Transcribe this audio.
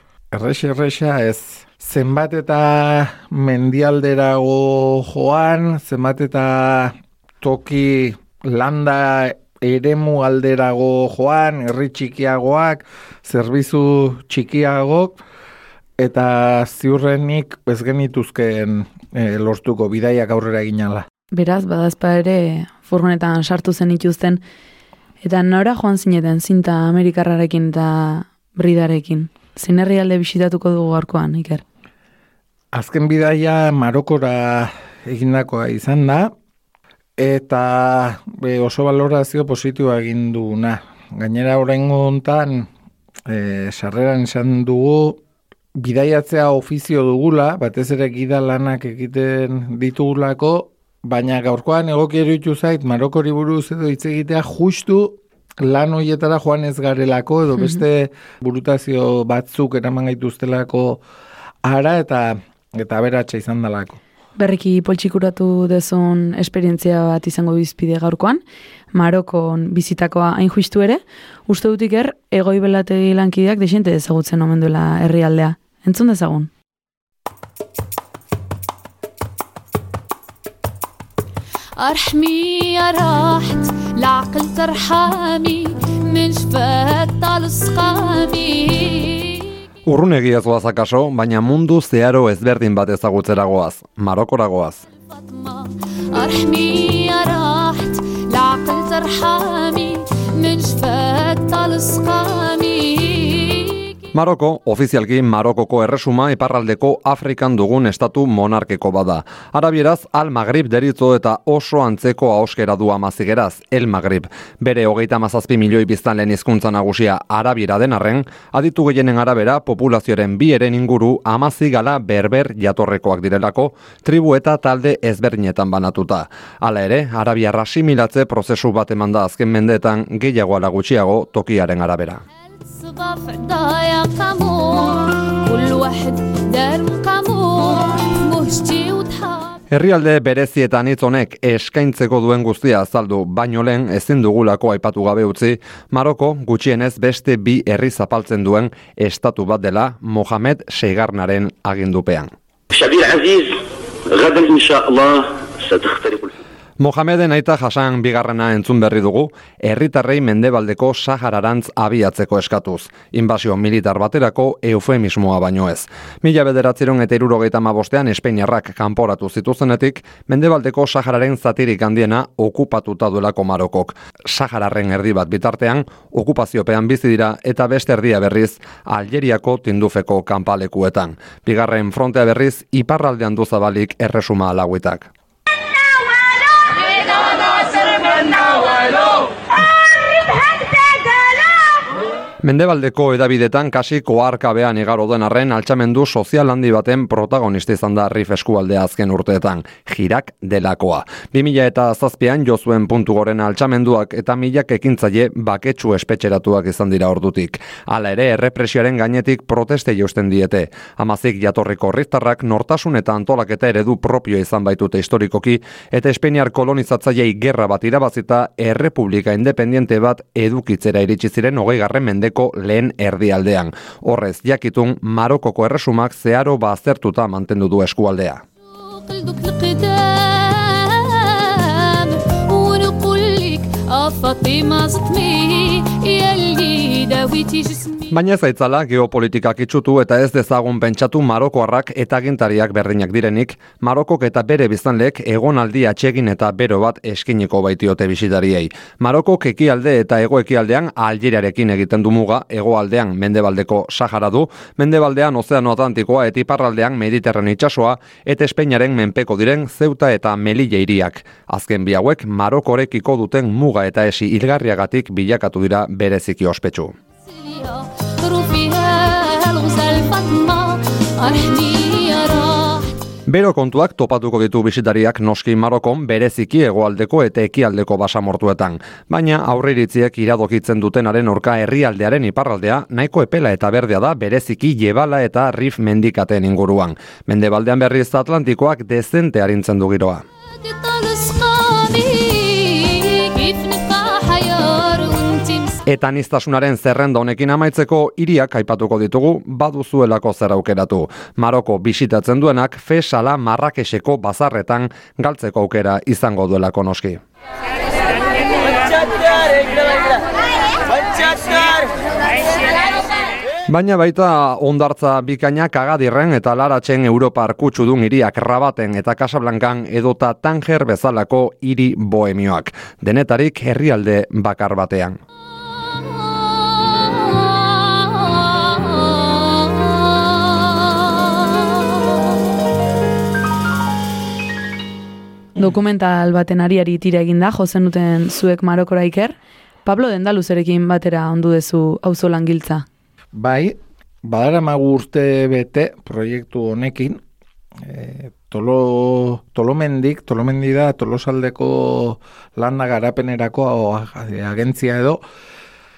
Errex, errexa ez. Zenbat eta mendialderago joan, zenbat eta toki landa eremu alderago joan, herri txikiagoak, zerbizu txikiagok, eta ziurrenik ez genituzkeen e, lortuko bidaiak aurrera eginala. Beraz, badazpa ere furgonetan sartu zen ituzten, eta nora joan zineten zinta Amerikarrarekin eta bridarekin? Zin herrialde bisitatuko dugu garkoan, Iker? Azken bidaia Marokora egindakoa izan da, eta be, oso valorazio positiua egin duguna. Gainera oraingo hontan, e, sarreran izan dugu, bidaiatzea ofizio dugula, batez ere gida lanak egiten ditugulako, baina gaurkoan egoki eruditu zait Marokori buruz edo hitz egitea justu lan hoietara joan ez garelako edo mhm. beste burutazio batzuk eraman gaituztelako ara eta Eta beratxa izan dalako. Berriki poltsikuratu dezun esperientzia bat izango bizpide gaurkoan, Marokon bizitakoa hain justu ere, uste dutik er, egoi belategi lankideak desente ezagutzen omen duela herrialdea. Entzun dezagun. Arhmi arahat, laqil tarhami, min shfahat talusqami, min shfahat Orrunegiazo da zakaso baina mundu zeharo ezberdin batezagutzeragoaz marokoragoaz Arhmiya raht lafil tarhami Mensch vergott alles Maroko, ofizialki Marokoko erresuma iparraldeko Afrikan dugun estatu monarkiko bada. Arabieraz, Al Magrib deritzo eta oso antzeko ahoskera du amazigeraz, El Magrib. Bere hogeita mazazpi milioi biztan lehen hizkuntza nagusia Arabiera den arren, aditu gehienen arabera populazioaren bi eren inguru amazigala berber jatorrekoak direlako, tribu eta talde ezberdinetan banatuta. Hala ere, Arabiarra asimilatze prozesu bat eman da azken mendeetan gehiago ala gutxiago tokiaren arabera. ضفع ضايع قامو كل واحد دار مقامو مهجتي Herrialde berezietan hitz honek eskaintzeko duen guztia azaldu, baino lehen ezin dugulako aipatu gabe utzi, Maroko gutxienez beste bi herri zapaltzen duen estatu bat dela Mohamed Seigarnaren agindupean. Xabir Aziz, gaden inshaAllah, Mohameden aita Hasan bigarrena entzun berri dugu, herritarrei mendebaldeko Sahararantz abiatzeko eskatuz, inbasio militar baterako eufemismoa baino ez. Mila bederatzeron eta irurogeita mabostean Espainiarrak kanporatu zituzenetik, mendebaldeko Sahararen zatirik handiena okupatuta duelako Marokok. Sahararren erdi bat bitartean, okupaziopean bizi dira eta beste erdia berriz Algeriako tindufeko kanpalekuetan. Bigarren frontea berriz, iparraldean duzabalik erresuma lauetak. Mendebaldeko edabidetan kasi koarkabean igaro den arren altxamendu sozial handi baten protagonista izan da Rif eskualdea azken urteetan, jirak delakoa. 2000 eta zazpian jozuen puntu goren altxamenduak eta milak ekintzaile baketsu espetxeratuak izan dira ordutik. Hala ere, errepresioaren gainetik proteste jausten diete. Amazik jatorriko riftarrak nortasun eta antolaketa eredu propio izan baitute historikoki, eta Espainiar kolonizatzailei gerra bat irabazita errepublika independiente bat edukitzera iritsi ziren hogei garren mendeko lehen erdialdean. Horrez, jakitun Marokoko erresumak zeharo baztertuta mantendu du eskualdea. Baina zaitzala geopolitikak itxutu eta ez dezagun pentsatu Marokoarrak eta agintariak berdinak direnik, Marokok eta bere biztanlek egonaldi atsegin eta bero bat eskiniko baitiote bisitariei. Marokok ekialde eta hegoekialdean Algeriarekin egiten du muga, hegoaldean Mendebaldeko Sahara du, Mendebaldean Ozeano Atlantikoa eta iparraldean Mediterran itsasoa eta Espainiaren menpeko diren Zeuta eta Melilla hiriak. Azken bi hauek Marokorekiko duten muga eta esi hilgarriagatik bilakatu dira bereziki ospetsu. Bero kontuak topatuko ditu bisitariak noski Marokon bereziki hegoaldeko eta ekialdeko basamortuetan. Baina aurreiritziek iradokitzen dutenaren orka herrialdearen iparraldea nahiko epela eta berdea da bereziki jebala eta rif mendikaten inguruan. Mendebaldean berriz Atlantikoak dezente harintzen du giroa. Eta niztasunaren zerrenda honekin amaitzeko hiriak aipatuko ditugu baduzuelako zer aukeratu. Maroko bisitatzen duenak fesala marrakeseko bazarretan galtzeko aukera izango duelako noski. Baina baita ondartza bikainak agadirren eta laratzen Europar kutsudun hiriak rabaten eta Casablancan edota Tanger bezalako hiri bohemioak. Denetarik herrialde bakar batean. Dokumental baten ariari tira eginda, jozen duten zuek Marokora iker. Pablo Dendaluzerekin batera ondu dezu auzo langiltza. Bai, badara magu urte bete proiektu honekin, e, tolo, tolomendik, tolomendi da tolosaldeko landa garapenerako agentzia edo,